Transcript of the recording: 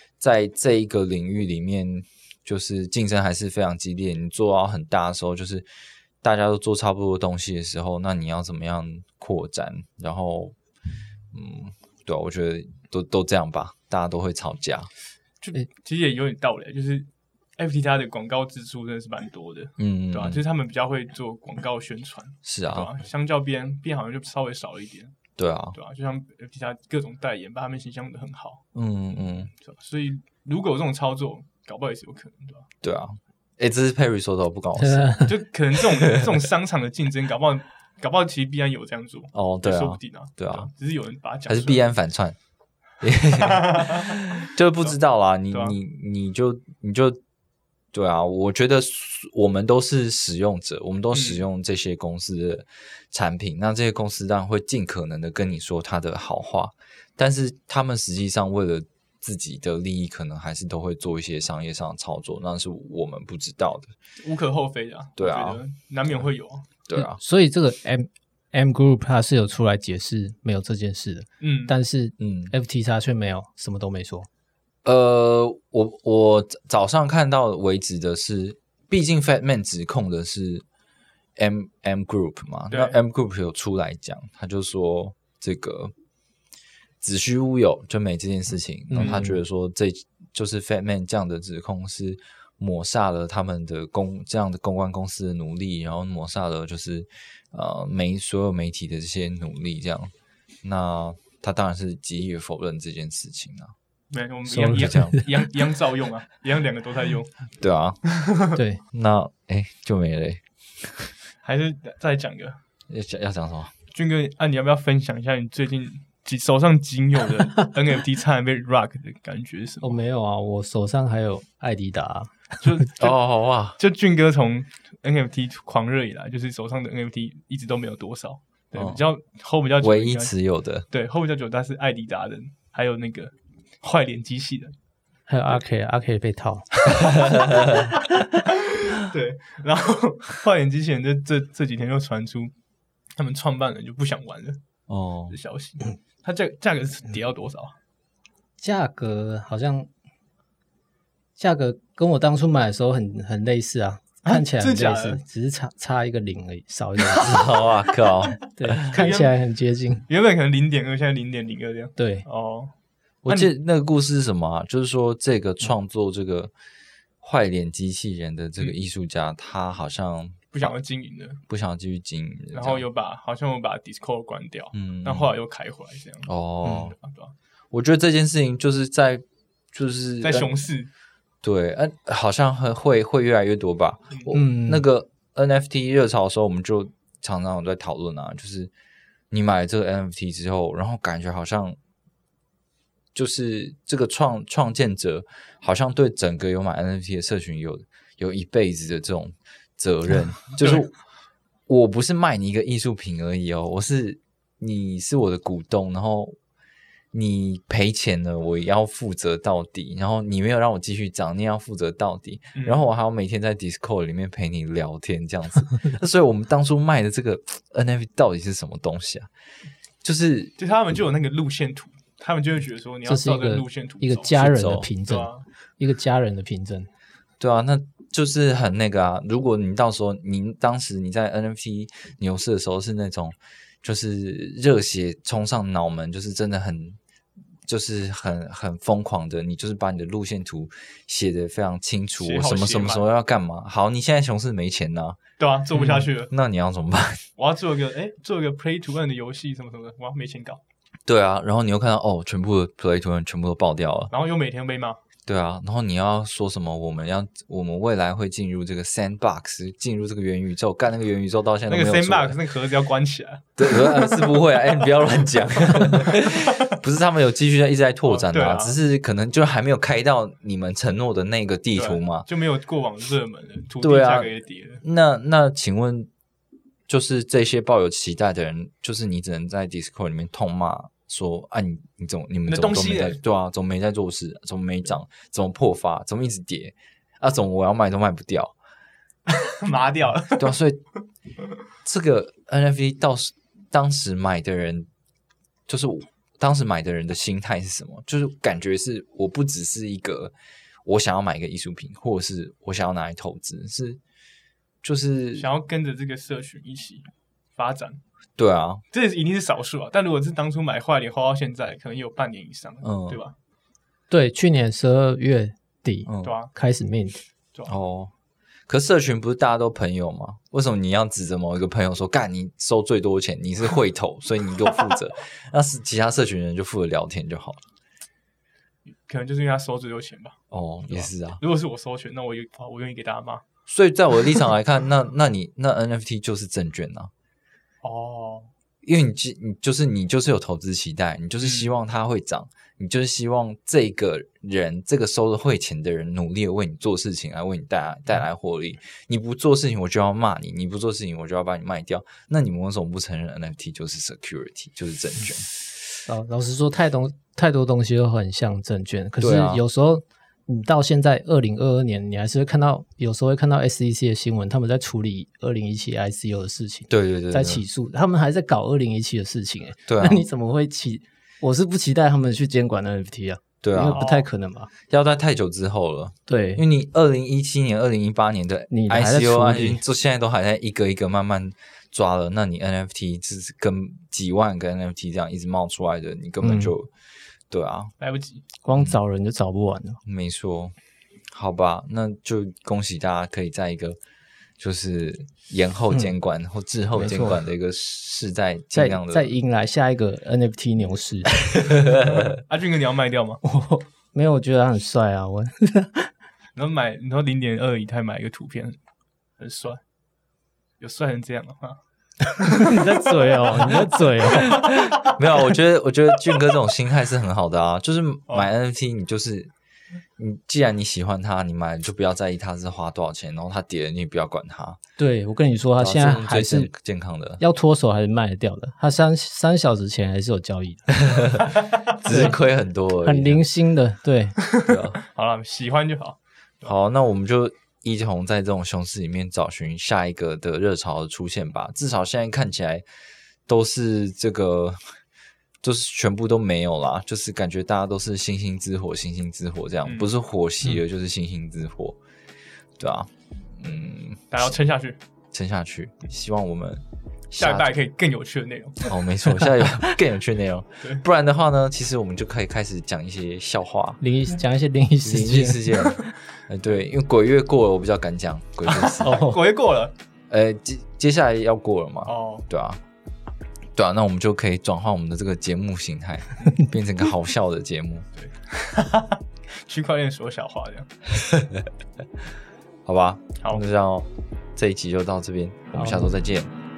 在这一个领域里面，就是竞争还是非常激烈。你做到很大的时候，就是大家都做差不多的东西的时候，那你要怎么样扩展？然后，嗯，对啊、我觉得都都这样吧，大家都会吵架。就其实也有点道理，啊就是 FT 它的广告支出真的是蛮多的，嗯，对吧、啊就是他们比较会做广告宣传，是对啊，吧、相较币安，币安好像就稍微少一点，对啊，对吧、就像 FT 它各种代言，把他们形象的很好，嗯嗯。对吧？所以如果有这种操作，搞不好也是有可能 的、啊。对啊，哎，这是 Perry 说的，不关我 事。就可能这种这种商场的竞争，搞不好搞不好其实必然有这样做，哦，对也啊说，不定啊，对啊，只是有人把它讲出还来，是必然反 串，就不知道啦。你对啊你你就你就对啊，我觉得我们都是使用者，我们都使用这些公司的产品，那这些公司当然会尽可能的跟你说它的好话，但是他们实际上为了。自己的利益可能还是都会做一些商业上的操作，那是我们不知道的。无可厚非的、啊，对啊我觉得难免会有啊，对啊，所以这个 M M Group 它是有出来解释没有这件事的，嗯，但是嗯 FT x 却没有，什么都 没说。呃，我我早上看到为止的是，毕竟 Fatman 指控的是 M M Group 嘛，对那 M Group 有出来讲，他就说这个子虚乌有，就没这件事情。然后他觉得说这，就是 Fatman 这样的指控是抹煞了他们的公这样的公关公司的努力，然后抹煞了就是呃媒所有媒体的这些努力，这样。那他当然是极力否认这件事情啊，没有，我们一收入样一是这样一样一样照用啊，一样两个都在用，对啊，对，那哎就没了、欸。还是再讲一个，要讲要讲什么？军哥，啊，你要不要分享一下你最近仅手上仅有的 NFT 差点被 rug 的感觉是什 哦，么？没有啊，我手上还有艾迪达、就就哦哇，就俊哥从 NFT 狂热以来，就是手上的 NFT 一直都没有多少，对，哦比较 hold 比较久，唯一持有的对 hold 比较久，但是艾迪达人，还有那个坏脸机器人。还有阿 K，阿 K 被套， 对，然后 画脸机器人这这这几天又传出他们创办人就不想玩了哦 的，消息。它价价格是跌到多少啊？价格好像价格跟我当初买的时候很很类似啊，啊看起来很真的假类似的，只是差差一个零而已，少一个零，哇靠！ 对，看起来很接近。原本可能零点二，现在零点零二这样。对，哦，我记得那个故事是什么啊？就是说这个创作这个坏脸机器人的这个艺术家，他好像不想要经营了，不想继续经营，然后有把好像我把 Discord 关掉，嗯，但后来又开回来这样。哦嗯，对吧对吧我觉得这件事情就是在就是在熊市，对，嗯，好像很会会越来越多吧。我、嗯那个 NFT 热潮的时候，我们就常常有在讨论啊，就是你买了这个 NFT 之后，然后感觉好像就是这个创创建者好像对整个有买 NFT 的社群有有一辈子的这种责任，就是我不是卖你一个艺术品而已哦，我是你是我的股东，然后你赔钱了，我也要负责到底，然后你没有让我继续涨，你也要负责到底，嗯然后我还要每天在 Discord 里面陪你聊天这样子，那所以我们当初卖的这个 NFT 到底是什么东西啊？就是就他们就有那个路线图，他们就会觉得说你要这是照一这个个路线图一个走家人走的凭对证，啊，一个家人的凭证。对啊，那就是很那个啊。如果你到时候您当时你在 NFT 牛市的时候是那种，就是热血冲上脑门，就是真的很，就是很很疯狂的，你就是把你的路线图写得非常清楚，写我好什么写什么满什么要干嘛。好，你现在熊市没钱呐、对啊，做不下去了，那你要怎么办？ 我要做一个哎，做一个 Play to Earn 的游戏什么什么的，我要没钱搞，对啊，然后你又看到哦，全部的 Play 图案全部都爆掉了。然后又每天被骂，对啊，然后你要说什么？我们要我们未来会进入这个 Sandbox，进入这个元宇宙，干那个元宇宙到现在那都个没有出来 Sandbox 那个盒子要关起来，对，呃是不 会啊，哎、你不要乱讲， 不是他们有继续在一直在拓展哦对啊只是可能就还没有开到你们承诺的那个地图嘛。就没有过往热门了，土啊地对啊价格也跌 了。那那请问，就是这些抱有期待的人，就是你只能在 Discord 里面痛骂说啊，你你怎么你们那怎么东都西没在嘞对啊，怎么没在做事？怎么没涨？怎么破发？怎么一直跌？啊，怎么我要卖都卖不掉？麻掉了。对啊，所以这个 NFT 到时当时买的人，就是我当时买的人的心态是什么？就是感觉是我不只是一个我想要买一个艺术品，或者是我想要拿来投资，是就是想要跟着这个社群一起发展，对啊，这一定是少数啊。但如果是当初买坏脸花到现在，可能也有半年以上，嗯对吧？对，去年十二月底嗯，对啊，开始 mint，对啊。哦。可社群不是大家都朋友吗？为什么你要指着某一个朋友说干你收最多钱，你是会 投，所以你给我负责？那是其他社群人就负责聊天就好了。可能就是因为他收最多钱吧。哦，也是啊。如果是我收钱，那我也我愿意给大家骂。所以在我的立场来看， 那那你那 NFT 就是证券啊，哦，因为你就你就是你就是有投资期待，你就是嗯希望它会涨，你就是希望这个人这个收了汇钱的人努力地为你做事情，来为你带来嗯带来获利。你不做事情，我就要骂你；你不做事情，我就要把你卖掉。那你们为什么不承认 NFT 就是 security，就是证 券？老老实说，太东太多东西都很像证券，可是对啊有时候你到现在二零二二年，你还是会看到，有时候会看到 SEC 的新闻，他们在处理二零一七 ICO 的事情，对对对对，在起诉，他们还在搞二零一七的事情、欸，对啊 那你怎么会期？我是不期待他们去监管 NFT 啊，对因啊为，不太可能吧？要在太久之后了，对因为，你二零一七年、二零一八年的你还在处 ICO 理案件，啊就现在都还在一个一个慢慢抓了。那你 NFT 就是跟几万个 NFT 这样一直冒出来的，你根本就、嗯对啊，来不及。光找人就找不完了。没错，好吧，那就恭喜大家可以在一个就是延嗯后监管、或滞后监管的一个世代，尽再量的再迎来下一个 NFT 牛市， 阿俊哥，你要卖掉吗？没有，我觉得他很帅啊， 我然后买，然后零点二以太买一个图片，很帅，有帅成这样啊！哈你在嘴 哦，你在嘴哦，没有，我觉得我觉得俊哥这种心态是很好的啊， 就是哦买 NFT 你就是。你既然你喜欢它，你买了你就不要在意它是花多少钱，然后它跌了你也不要管它。对我跟你说，他对啊啊现在这是还最是健健康的，要脱手还是卖得掉的，他三三小时前还是有交易的，只是亏很多而已。啊很零星的，对，对啊好了，喜欢就好。好，那我们就一同在这种熊市里面找寻下一个的热潮的出现吧。至少现在看起来都是这个，就是全部都没有啦，就是感觉大家都是星星之火，星星之火这样，嗯不是火熄了就是星星之火，对啊，嗯，大家要撑下去，撑下去，希望我 们嗯下一代可以更有趣的内容。哦，没错，现在有 更有趣的内容对，不然的话呢，其实我们就可以开始讲一些笑话。灵异讲一些灵异事灵异件，事件， 呃，对，因为鬼月过了，我比较敢讲鬼月 事。哦，果也过了呃，接接下来要过了嘛，哦，对啊，对啊，那我们就可以转换我们的这个节目形态，变成个好笑的节目，区块链说小话这样。好吧？好那就这样哦，这一集就到这边，我们下周再见。